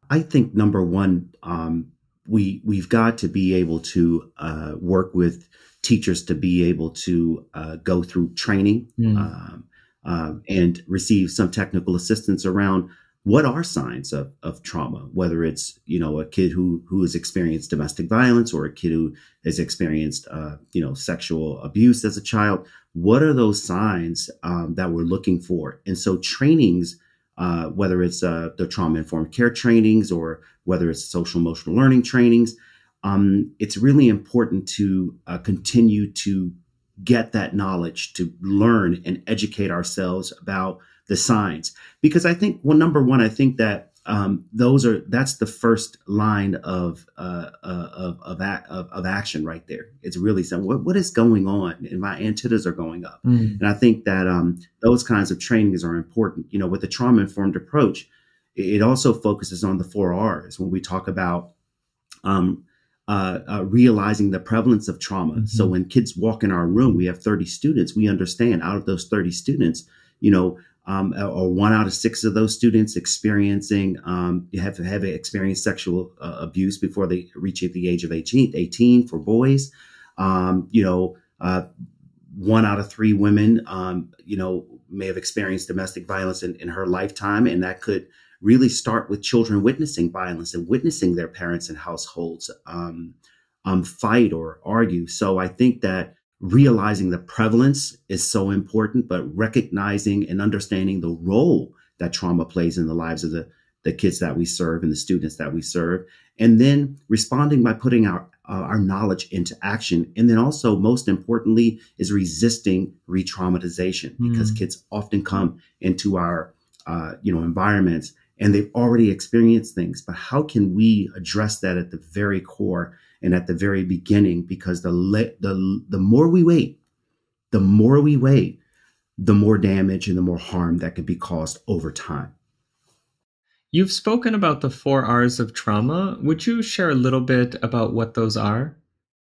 I think number one, um, we we've got to be able to uh, work with teachers to be able to uh, go through training mm. um, uh, and receive some technical assistance around what are signs of, of trauma whether it's you know a kid who who has experienced domestic violence or a kid who has experienced uh, you know sexual abuse as a child. What are those signs um, that we're looking for? And so trainings uh, whether it's uh, the trauma informed care trainings or whether it's social emotional learning trainings um, it's really important to uh, continue to get that knowledge to learn and educate ourselves about the signs because I think well number one I think that um, those are that's the first line of uh, uh, of of, of, of action right there. It's really saying what what is going on, and my antennas are going up. Mm. And I think that um, those kinds of trainings are important. You know, with the trauma informed approach, it also focuses on the four R's when we talk about um, uh, uh, realizing the prevalence of trauma. Mm-hmm. So when kids walk in our room, we have 30 students. We understand out of those 30 students, you know, um, or one out of six of those students experiencing um, you have to have experienced sexual uh, abuse before they reach the age of 18, 18 for boys. Um, you know, uh, one out of three women, um, you know, may have experienced domestic violence in, in her lifetime, and that could really start with children witnessing violence and witnessing their parents and households. Um, um, fight or argue. So I think that realizing the prevalence is so important, but recognizing and understanding the role that trauma plays in the lives of the, the kids that we serve and the students that we serve. And then responding by putting our uh, our knowledge into action. And then also, most importantly, is resisting re-traumatization mm. because kids often come into our uh, you know environments and they've already experienced things. But how can we address that at the very core and at the very beginning? Because the le- the the more we wait, the more we wait, the more damage and the more harm that could be caused over time. You've spoken about the four R's of trauma. Would you share a little bit about what those are?